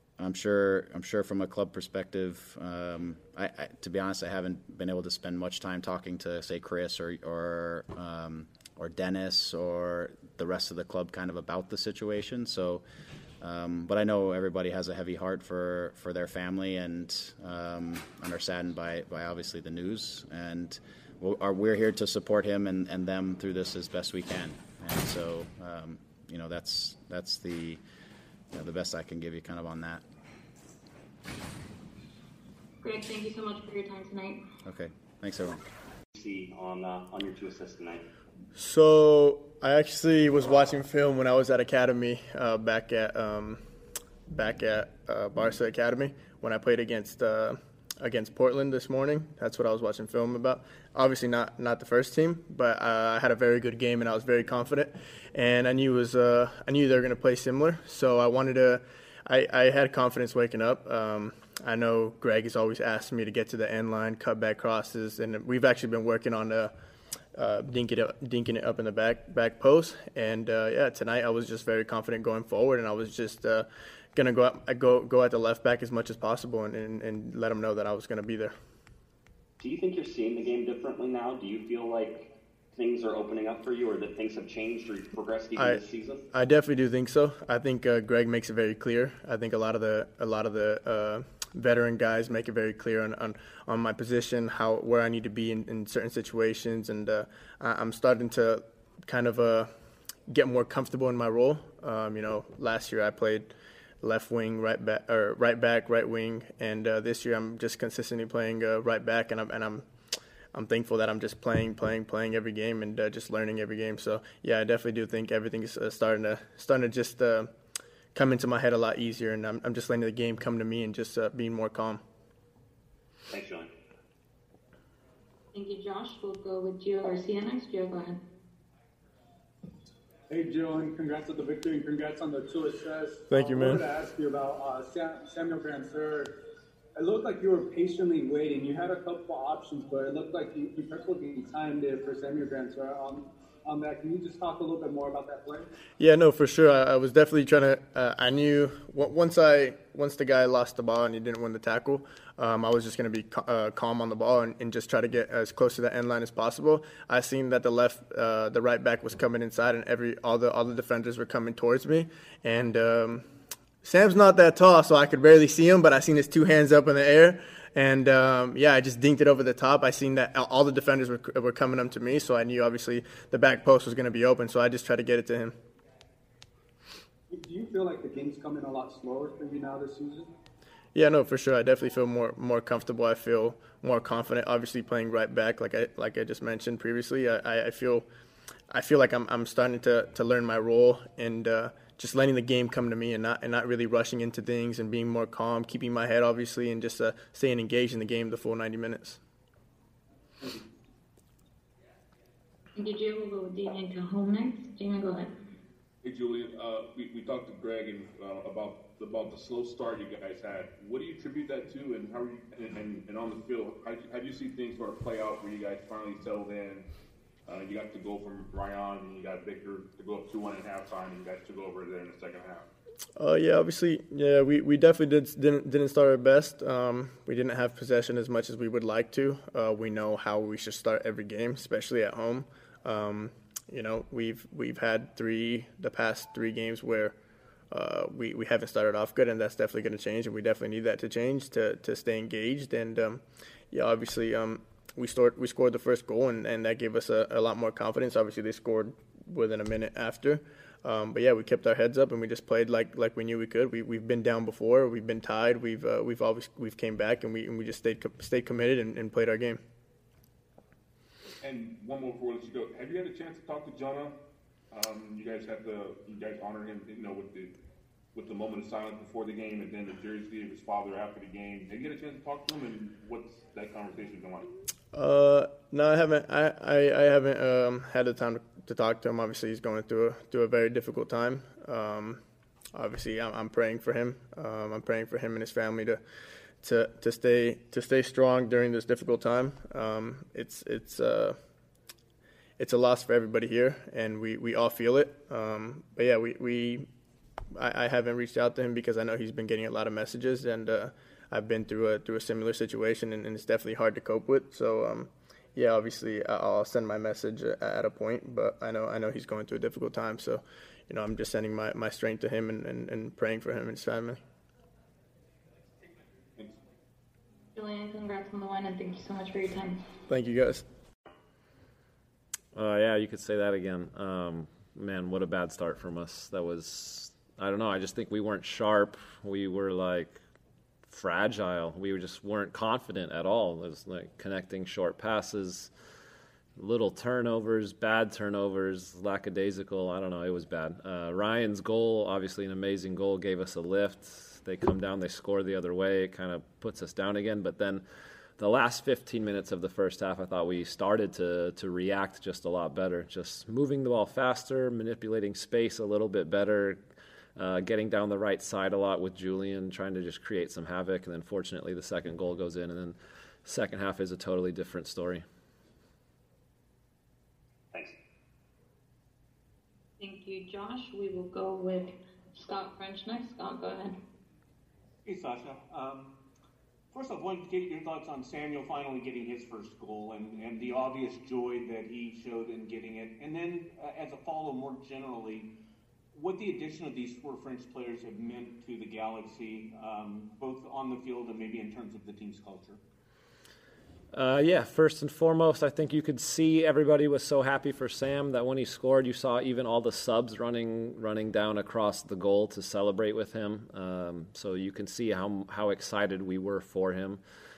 I'm sure. I'm sure from a club perspective. Um, I, I, to be honest, I haven't been able to spend much time talking to, say, Chris or or um, or Dennis or the rest of the club, kind of about the situation. So, um, but I know everybody has a heavy heart for, for their family and um, and are saddened by by obviously the news. And we'll, are, we're here to support him and, and them through this as best we can. And so, um, you know, that's that's the the best I can give you kind of on that. Greg, thank you so much for your time tonight. Okay. Thanks, everyone. See on uh, on your two assists tonight. So I actually was watching film when I was at academy uh, back at um, back at uh, Barca Academy when I played against uh, against Portland this morning. That's what I was watching film about. Obviously not not the first team, but uh, I had a very good game and I was very confident. And I knew it was uh, I knew they were going to play similar, so I wanted to. I, I had confidence waking up. Um, I know Greg has always asked me to get to the end line, cut back crosses, and we've actually been working on the uh, dinking it up, dinking it up in the back back post. And uh, yeah, tonight I was just very confident going forward, and I was just uh, gonna go at, go go at the left back as much as possible, and, and, and let them know that I was gonna be there. Do you think you're seeing the game differently now? Do you feel like things are opening up for you, or that things have changed or progressed even I- this season? I definitely do think so. I think uh, Greg makes it very clear. I think a lot of the a lot of the uh, veteran guys make it very clear on, on, on my position, how where I need to be in, in certain situations, and uh, I, I'm starting to kind of uh, get more comfortable in my role. Um, you know, last year I played left wing, right back, or right back, right wing, and uh, this year I'm just consistently playing uh, right back, and I'm and I'm I'm thankful that I'm just playing, playing, playing every game, and uh, just learning every game. So yeah, I definitely do think everything is uh, starting to starting to just uh, come into my head a lot easier, and I'm I'm just letting the game come to me and just uh, being more calm. Thanks, John. Thank you, Josh. We'll go with Gio Garcia next. Gio, go ahead. Hey, Dylan, congrats on the victory and congrats on the two assists. Thank you, man. I wanted to ask you about uh, Sam, Samuel Grandsir. It looked like you were patiently waiting. You had a couple options, but it looked like you, you perfectly timed it for Samuel Grandsir. On, on that, can you just talk a little bit more about that play? Yeah, no, for sure. I, I was definitely trying to. Uh, I knew once I once the guy lost the ball and he didn't win the tackle, um, I was just going to be ca- uh, calm on the ball and, and just try to get as close to the end line as possible. I seen that the left, uh, the right back was coming inside, and every all the all the defenders were coming towards me, and. Um, Sam's not that tall, so I could barely see him, but I seen his two hands up in the air, and um, yeah, I just dinked it over the top. I seen that all the defenders were, were coming up to me, so I knew obviously the back post was going to be open, so I just tried to get it to him. Do you feel like the game's coming a lot slower for you now this season? Yeah, no, for sure. I definitely feel more more comfortable. I feel more confident. Obviously, playing right back, like I like I just mentioned previously, I, I- feel I feel like I'm I'm starting to, to learn my role and uh, just letting the game come to me and not and not really rushing into things and being more calm, keeping my head obviously, and just uh, staying engaged in the game the full 90 minutes. Thank you, Gio. We'll go with Damian Cajon next. Damian, go ahead. Hey, Julian, uh, we, we talked to Greg and, uh, about, about the slow start you guys had. What do you attribute that to, and how are you, and, and, and on the field, how, how do you see things sort of play out where you guys finally settled in? Uh, you got to go from Ryan and you got Victor to go up 2 1 at halftime, and you guys took over there in the second half. Uh, yeah, obviously, yeah, we, we definitely did didn't didn't start our best. Um, we didn't have possession as much as we would like to. Uh, we know how we should start every game, especially at home. Um, you know, we've we've had three the past three games where uh, we we haven't started off good, and that's definitely going to change. And we definitely need that to change to to stay engaged. And um, yeah, obviously, um, we scored we scored the first goal, and, and that gave us a, a lot more confidence. Obviously, they scored within a minute after. Um, but yeah, we kept our heads up and we just played like like we knew we could. We we've been down before, we've been tied, we've uh, we've always we've came back and we and we just stayed stayed committed and, and played our game. And one more before we let you go. Have you had a chance to talk to Jonah? Um, you guys have the you guys honor him, you know, with the with the moment of silence before the game, and then the jersey of his father after the game. Did you get a chance to talk to him, and what's that conversation been like? Uh, no, I haven't. I, I, I haven't um, had the time to, talk to him. Obviously, he's going through a through a very difficult time. Um, obviously, I'm, I'm praying for him. Um, I'm praying for him and his family to to to stay to stay strong during this difficult time. Um, it's it's uh, it's a loss for everybody here, and we, we all feel it. Um, but yeah, we, we I, I haven't reached out to him because I know he's been getting a lot of messages, and uh, I've been through a through a similar situation, and, and it's definitely hard to cope with. So um, yeah, obviously I- I'll send my message at a point, but I know I know he's going through a difficult time. So you know I'm just sending my, my strength to him and, and, and praying for him and his family. Julian, congrats on the win, and thank you so much for your time. Thank you guys. Uh, yeah, you could say that again. Um, man, what a bad start from us. That was, I don't know. I just think we weren't sharp. We were like fragile. We just weren't confident at all. It was like connecting short passes, little turnovers, bad turnovers, lackadaisical. I don't know. It was bad. Uh, Ryan's goal, obviously an amazing goal, gave us a lift. They come down, they score the other way. It kind of puts us down again. But then the last 15 minutes of the first half, I thought we started to to react just a lot better, just moving the ball faster, manipulating space a little bit better, uh, getting down the right side a lot with Julian, trying to just create some havoc. And then fortunately, the second goal goes in, and then second half is a totally different story. Thanks. Thank you, Josh. We will go with Scott French next. Scott, go ahead. Hey, Sacha. Um, First off, I wanted to get your thoughts on Samuel finally getting his first goal and, and the obvious joy that he showed in getting it. And then, uh, as a follow more generally, what the addition of these four French players have meant to the Galaxy, um, both on the field and maybe in terms of the team's culture. Uh, yeah, first and foremost, I think you could see everybody was so happy for Sam that when he scored, you saw even all the subs running running down across the goal to celebrate with him. Um, so you can see how how excited we were for him.